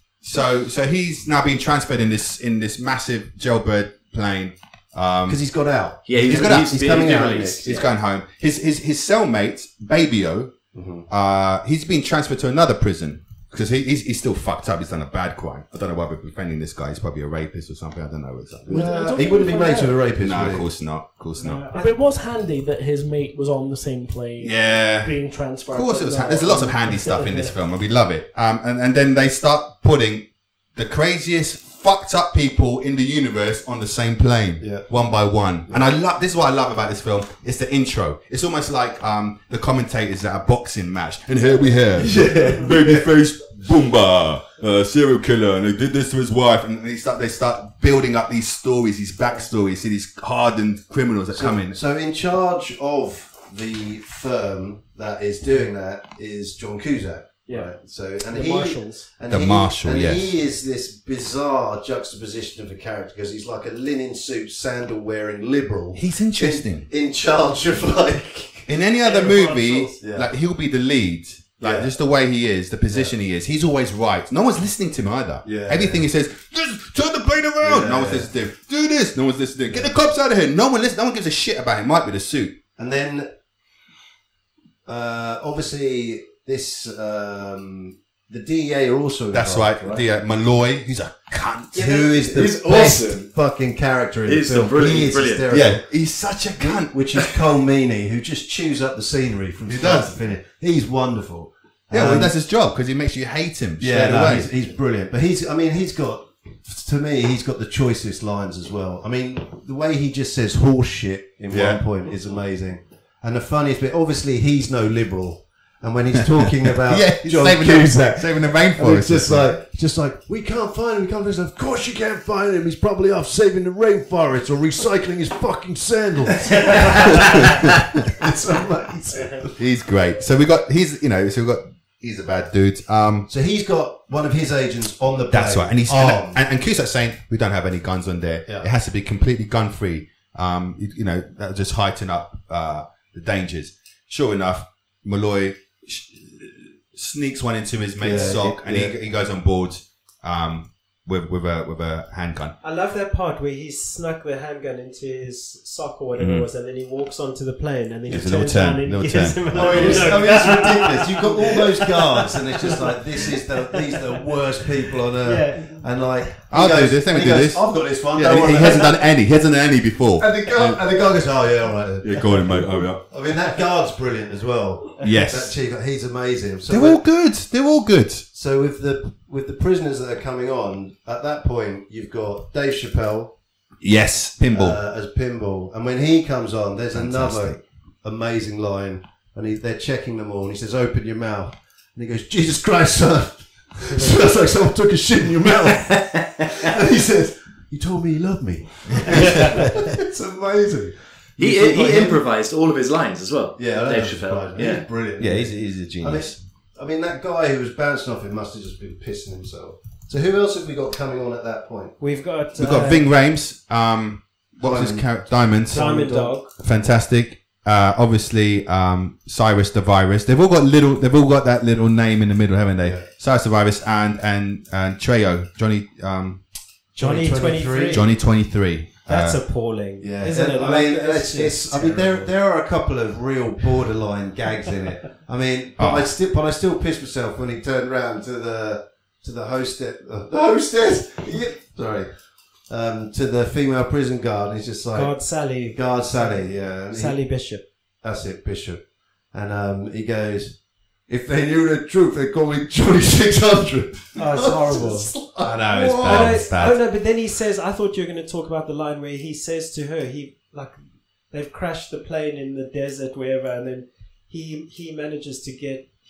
so, so he's now being transferred in this in this massive jailbird plane. Um, Because he's got out. Yeah, He's got a- he's coming been out, released. He's going home. His his his cellmate, Babyo, Mm-hmm. uh, he's been transferred to another prison because he, he's, he's still fucked up. He's done a bad crime. I don't know why we're defending this guy. He's probably a rapist or something. I don't know exactly. I don't Nah, he think wouldn't we be found mates out. with a rapist. No, would of he? course not. Of course not. But it was handy that his mate was on the same plane Yeah. being transferred. Of course, it was. but Ha- no. there's lots of handy stuff in this film, and we love it. Um, and, and then they start putting the craziest, fucked up people in the universe on the same plane, Yeah. one by one. And I love this. Is what I love about this film. It's the intro. It's almost like um, the commentators at a boxing match. And here we have Babyface Boomba, uh, serial killer and he did this to his wife, and they start they start building up these stories, these backstories, see these hardened criminals that come in. So in charge of the firm that is doing that is John Cusack. Yeah. Right? So and the he marshals. and The he, marshal, and yes. he is this bizarre juxtaposition of a character because he's like a linen suit, sandal wearing liberal. He's interesting. in charge of like In any other Everyone movie, else, yeah. like he'll be the lead. Like Yeah. just the way he is, the position he is, he's always right. No one's listening to him either. Yeah. Everything he says, just turn the plane around. Yeah, no one's yeah. listening to him. Do this. No one's listening. Get the cops out of here. No one listens. No one gives a shit about him. Might be the suit. and then uh obviously this um the DEA are also That's involved, right. The uh, Malloy, he's a cunt. Who is the He's best awesome. fucking character in He's the film? the brilliant- He is brilliant. hysterical. Yeah, he's such a cunt. which is Cole Meany, who just chews up the scenery from He start does. to finish. He's wonderful. Yeah, well, Um, that's his job because he makes you hate him straight yeah, no, away. he's, he's brilliant. But he's, I mean, he's got to me, he's got the choicest lines as well. I mean, the way he just says horse shit in Yeah. one point is amazing. And the funniest bit, obviously, he's no liberal. And when he's talking about yeah, he's John saving, Cusack, the, saving the and rainforest. it's just like, just like we can't find him. We can't find him. Of course you can't find him. He's probably off saving the rainforest or recycling his fucking sandals. it's amazing. he's great. So we got he's you know so we got he's a bad dude. Um, So he's got one of his agents on the plane. that's right. And he's armed. and, and, and Cusack's saying we don't have any guns on there. Oh. Yeah. It has to be completely gun free. Um, you, you know that'll just heighten up uh, the dangers. Sure enough, Malloy sh- sneaks one into his mate's Yeah, sock, it- and he, he goes on board um, with with a with a handgun. I love that part where he snuck the handgun into his sock or whatever it was, and then he walks onto the plane and then he Gives turns Mm-hmm. a little turn, around and little gives turn. Oh, him a I mean, little it's, I look. mean, it's ridiculous. You've got all those guards, and it's just like this is the these are the worst people on earth. And like, he I'll do this, then we he do goes, this. I've got this one. Yeah, don't he, he worry hasn't about done any. He hasn't done any before. it." And the guy, and the guy goes, "Oh yeah, all right." then." Yeah, go on, mate. Hurry up. I mean, that guard's brilliant as well. That Yes. chief, he's amazing. So They're when- all good. They're all good. So with the with the prisoners that are coming on, at that point you've got Dave Chappelle Yes. Pinball. uh, as Pinball, and when he comes on, there's another Fantastic. amazing line, and he, they're checking them all, and he says, "Open your mouth," and he goes, "Jesus Christ, son!" Smells like someone took a shit in your mouth. and he says, "You told me you loved me." it's amazing. He, You've got he him. improvised all of his lines as well. Yeah, I Dave don't know, Chappelle. he's Yeah. brilliant. yeah, he's, he's a I mean, genius. I mean, that guy who was bouncing off him must have just been pissing himself. So who else have we got coming on at that point? We've got We've got uh, Ving Rhames. Um, what was his Diamond. character? Diamonds. Diamond Dog. Fantastic. Uh, obviously, um, Cyrus the Virus. They've all got little. They've all got that little name in the middle, haven't they? Yeah. Cyrus the Virus and and and Treo Johnny um, Johnny 23. Johnny Uh, twenty three. That's appalling. Yeah, Isn't it? I Like, mean, it's, that's it's, just I mean, there terrible. there are a couple of real borderline gags in it. I mean, but Oh. I still, but I still pissed myself when he turned round to the to the hostess, uh, the hostess. Yeah, sorry, um, to the female prison guard. And he's just like, God, Sally. guard Sally, yeah, and he- Sally Bishop. that's it, Bishop. And um, he goes, if they knew the truth, they'd call me Johnny Six Hundred. Oh, it's horrible. I know it's Whoa. Oh, no, bad. It's bad. oh no! But then he says, "I thought you were going to talk about the line where he says to her, he like they've crashed the plane in the desert, wherever, and then he he manages to get